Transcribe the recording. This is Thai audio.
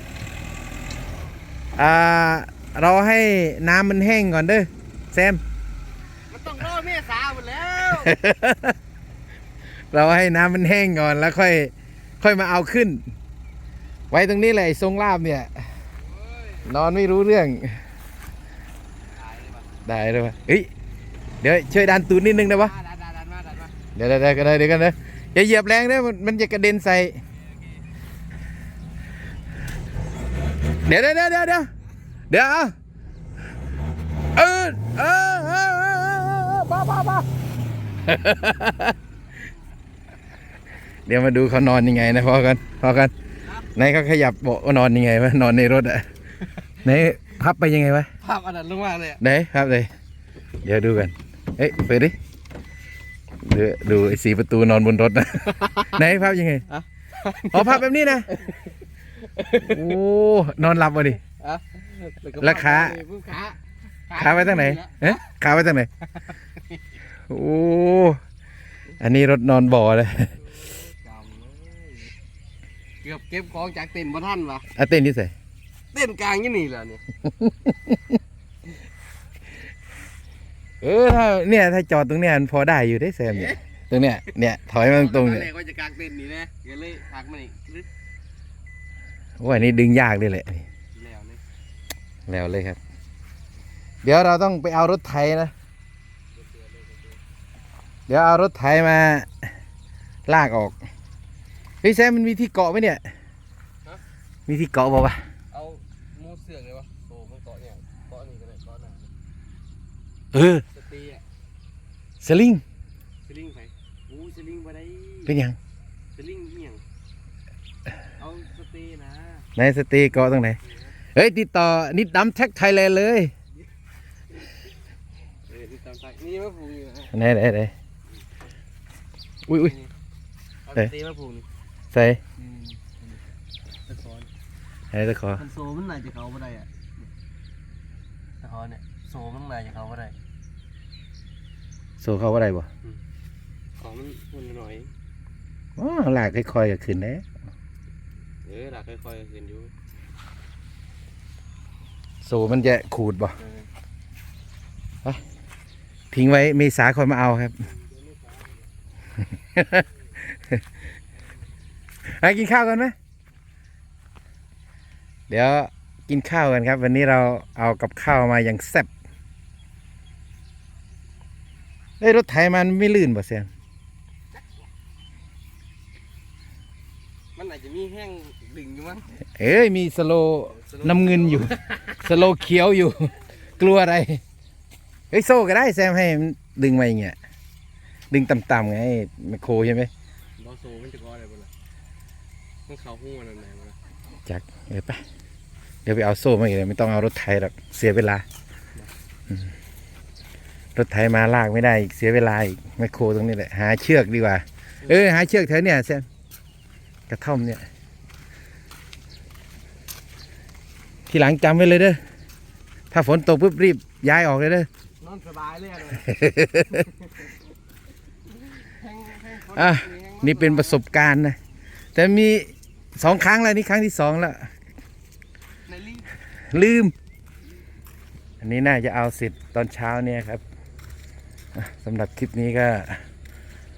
อ่าเราให้น้ำมันแห้งก่อนเด้อแซม มันต้องรอเมษาหมดแล้ว เราให้น้ำมันแห้งก่อนแล้วค่อยค่อยมาเอาขึ้น ไว้ตรงนี้แหละไอ้ทรงลาบเนี่ย นอนไม่รู้เรื่อง ได้เลยปะเฮ้ยเดี๋ยวช่วยดันตูดนิดนึงได้ปะเดี๋ยวเดี๋ยวเดี๋ยวกันนะเดี๋ยวกันนะอย่าเหยียบแรงนะมันจะกระเด็นใส่ เดี๋ยวเดี๋ยวเดี๋ยวเดี๋ยวเดี๋ยวเดี๋ยวเอาเออเออเออเออเออเออป้าป้าป้า เดี๋ยวมาดูเขานอนยังไงนะพอกันพอกันไหนเขาขยับเบอกว่านอนยังไงวะนอนในรถอะไหนพับไปยังไงวะภาพอันนั้นลงมาเลยอะไหนครับเลยเดี๋ยวดูกัน เอ้ยเปิดดิดูดูไอ้สีประตูนอนบนรถนะ ไหนภาพยังไงอ๋อภาพแบบนี้นะโอ้นอนหลับวะดิ อะแล้วก็แล้วขาเพิ่งขาขาไว้ทางไหนเอ๊ะขาไว้ทางไหนโอ้อันนี้รถนอนบ่อเลยจำเลย เกือบเก็บของจากเต็นท์บ่ทันวะอะเต้นนี่ใส่เต้นท์กลางอยี่นี่แหละเนี่ยเออถ้าเนี่ยถ้าจอดตรงเนี้ยมันพอได้อยู่ได้แซมเนี่ย ตรงเนี้ยเนี่ยถอยมาตรงๆเนี่เนี่ยยก็จะกลางเต็นท์นี่นะก็เลยพักมันอีกลึกโอ้ยอันนี้ดึงยากเลยแหละแล้วนี่แล้วเลยครับ เดี๋ยวเราต้องไปเอารถไถนะ เดี๋ยวเอารถไถมา ลากออก เฮ้ยแซมมันมีที่เกาะไหมเนี่ยมีที่เกาะเปล่าวะเอามูเสือกเลยวะโอ้มันเกาะเนี่ยเกาะนี่ก็ได้เกาะหน้าเออสตีอะสลิงสลิงไปอู้สลิงบ่ได้เป็นยังสลิงเหี่ยงเอาสตีนะไหนสเตย์เกาะตรงไหนเฮ้ยติดต่อนิดดำแท็กไทยแลนด์เลยเออนี่ตามใจนี่มาผูกอยู่นะไหนไหนไหนอุ้ยอุ้ยเอาเอ๊ะสตีมาผูกนี่ ใส่อืมตะกอนไหนตะขอมันโซมันน่าจะเขาบ่ได้อะตะกอนเนี่ยโซมันน่าจะเขาบ่ได้โซเขาว่าอะไรบ่ของมันมันหน่อยอ๋อลากค่อยๆก็ขึ้นได้เออหลักค่อยๆขึ้นอยู่โซมันจะขูดบ่เออทิ้งไว้เมษาคอยมาเอาครับ ไปกินข้าวกันไหมเดี๋ยวกินข้าวกันครับ วันนี้เราเอากับข้าวมาอย่างแซ่บเอ้ยรถไถมันไม่ลื่นบ่เสียงมันอาจจะมีแห้งดึงอยู่มั้งเอ้ยมีสโลว์น้ำเงินอยู่ สโลว์เขียวอยู่ กลัวอะไรเฮ้ยโซ่ก็ได้แซมให้มันดึงมาอย่างเงี้ยดึงต่ำๆไงไมโครใช่ไหมบอโซมันจะก้ออะไรบ่ ล่ะมันเขาหู้มันไหนบ่ล่ะจักเออไปเดี๋ยวไปเอาโซ่มาอีกเลยไม่ต้องเอารถไถหรอกเสียเวลาอืมรถไถมาลากไม่ได้อีกเสียเวลาอีกไมโครตรงนี้แหละหาเชือกดีกว่า เออหาเชือกแถวเนี่ยแซมกระท่อมเนี่ย ทีหลังจำไว้เลยเด้อถ้าฝนตกปุ๊บรีบย้ายออกเลยเด้อนอนอนสบายเลยอะเลยแห้งแห้งคนอะแห้งนี่เป็นประสบการณ์นะ แต่มี สองครั้งแล้วนี่ครั้งที่สองแล้วในรีบลืม อันนี้น่าจะเอาเสร็จตอนเช้าเนี่ยครับอะสำหรับคลิปนี้ก็